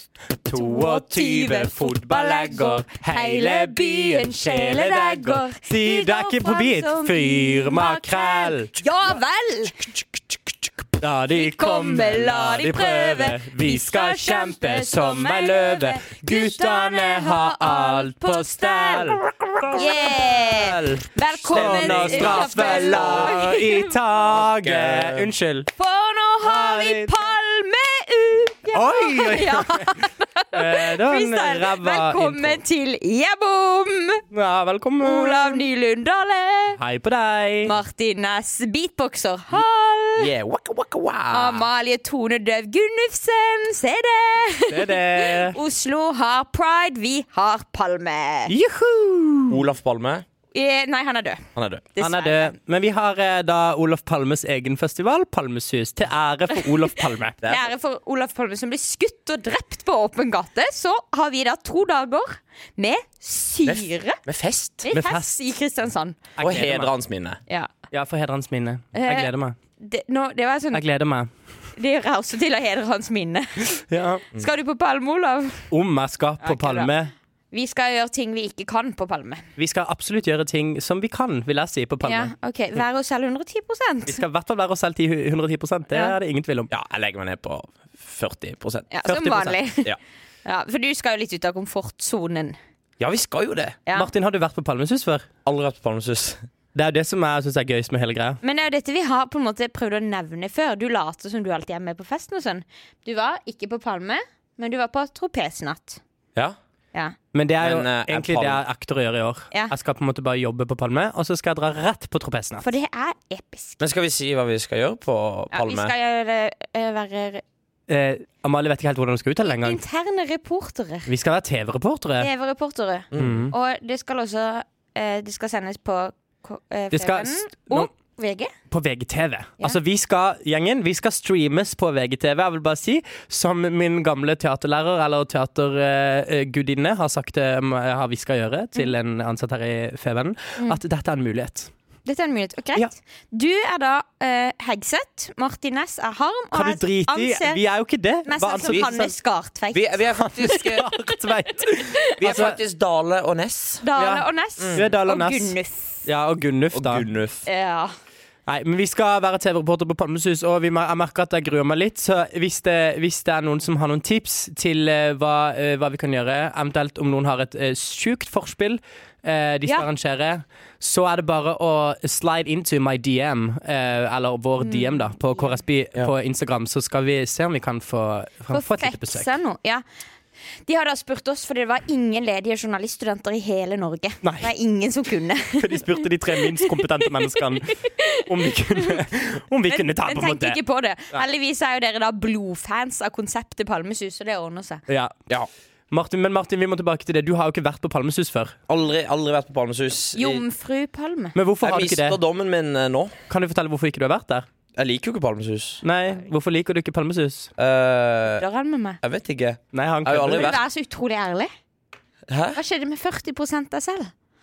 22 fotballegger, hele byen kjæledegger. Si det er ikke forbi et fyr makrell. Ja vel! La de komme, la de prøve. Vi skal kjempe som ei løve. Guttene har alt på stell. Yeah! Velkommen Stevner straffelag i taket. Unnskyld. For nå har vi palmeuke! Oi, oi, oi. Ja, Eh, Det var en freestyle. ræva Velkommen intro. til Jebom! Ja, velkommen. Olav Nylund Dale. Hei på deg. Martin Næss, beatboxer. Hall. Yeah, waka, waka, Ah, wa. Amalie Tone Døv Gunnufsen. Se det! Det er det. Oslo har pride, vi har Palme. Juhu! Olaf Palme, Eh, Nei, han er død. han er død. Han er død. Men vi har eh, da Olof Palmes egen festival, Palmesus, til ære for Olof Palme. Til ære for Olaf Palme, som ble skutt og drept på åpen gate, så har vi da to dager med syre. Med fest. Med Med fest fest. i Kristiansand. Jeg Og gleder meg. hedre hans minne. Ja. Ja, for hedre hans minne. Eh. Jeg gleder meg. Det, nå, det, var sånn, Jeg gleder meg. det gjør jeg også til å hedre hans minne. Skal du på Palme, Olav? Om jeg skal på ikke Palme. Vi skal gjøre ting vi ikke kan på Palme. Vi skal absolutt gjøre ting som vi kan, vil jeg si, på Ja, Palme. ok, Være oss selv 110 Vi skal i hvert fall være oss selv til 110 Det Ja. er det ingen tvil om. Ja, jeg legger meg ned på 40 ja, Som 40%. vanlig. Ja. Ja, for du skal jo litt ut av komfortsonen. ja, vi skal jo det. Ja. Martin, har du vært på Palmesus før? Aldri vært på Palmesus. Det er jo det som jeg synes er gøyest med hele greia. Men det er jo dette vi har på en måte prøvd å nevne før. Du later som du alltid er med på festen og sånn. Du var ikke på Palme, men du var på tropesnatt. Ja. Ja. Men det er jo Men, eh, er egentlig det jeg akter å gjøre i år. Ja. Jeg skal på en måte bare jobbe på Palme, og så skal jeg dra rett på tropesene. For det er episk. Men skal vi si hva vi skal gjøre på Ja, vi Palme? skal gjøre, eh, være Eh, Amalie vet ikke helt hvordan hun skal uttale det engang. interne reportere. Vi skal være TV-reportere. TV-reportere. Mm. Og det skal også eh, Det skal sendes på K- eh, Det skal FVN st- nå- og VG. På VGTV. Altså, vi skal, gjengen, vi skal streames på VGTV, jeg vil bare si. Som min gamle teaterlærer, eller teatergudinne, har sagt eh, m- har vi skal gjøre til Mm. en ansatt her i Fevennen, at dette er en mulighet. Dette er en mulighet. Og greit. Ja. Du er da eh, Hegseth. Martin Næss er Harm. og Kan jeg du drite i anser Vi er jo ikke det. meg Hva altså, selv som anser- Hanne Skartveit. Vi, vi er faktisk, eh, Skartveit. vi er faktisk Dale og Ness. Dale Ja. og Næss. Du er Dale og og Næss. Gunnuf. Ja, og Gunnuf, Og da. Gunnuf. Ja. Nei, men Vi skal være TV-reporter på Palmesus, og vi, mer- jeg merker at jeg gruer meg litt. Så hvis det, hvis det er noen som har noen tips til eh, hva, eh, hva vi kan gjøre, eventuelt om noen har et uh, sjukt forspill eh, de skal Ja. arrangere, så er det bare å slide into my DM, eh, eller vår Mm. DM, da, på KRSB på Instagram, så skal vi se om vi kan få, kan få et lite besøk. Feksa nå, Ja. De har da spurt oss, fordi det var ingen ledige journaliststudenter i hele Norge. Nei. Det er ingen som kunne. For de spurte de tre minst kompetente menneskene om vi kunne, om vi kunne ta Men på en tenk måte. ikke på det. Heldigvis er jo dere da blodfans av konseptet Palmesus, så det ordner seg. Ja. Ja. Martin, men Martin, vi må tilbake til det. Du har jo ikke vært på Palmesus før. Aldri, aldri vært på Palmesus. Jeg, Jomfrupalme. Men hvorfor har jeg du ikke det? mister dommen min eh, nå. Kan du fortelle hvorfor ikke du har vært der? Jeg liker jo ikke Palmesus. Nei, Hvorfor liker du ikke Palmesus? Eh, Dør han med meg? jeg vet ikke. Nei, han Jeg har jo aldri kødder. Men Du er så utrolig ærlig. Hæ? Hva skjedde med 40 deg selv?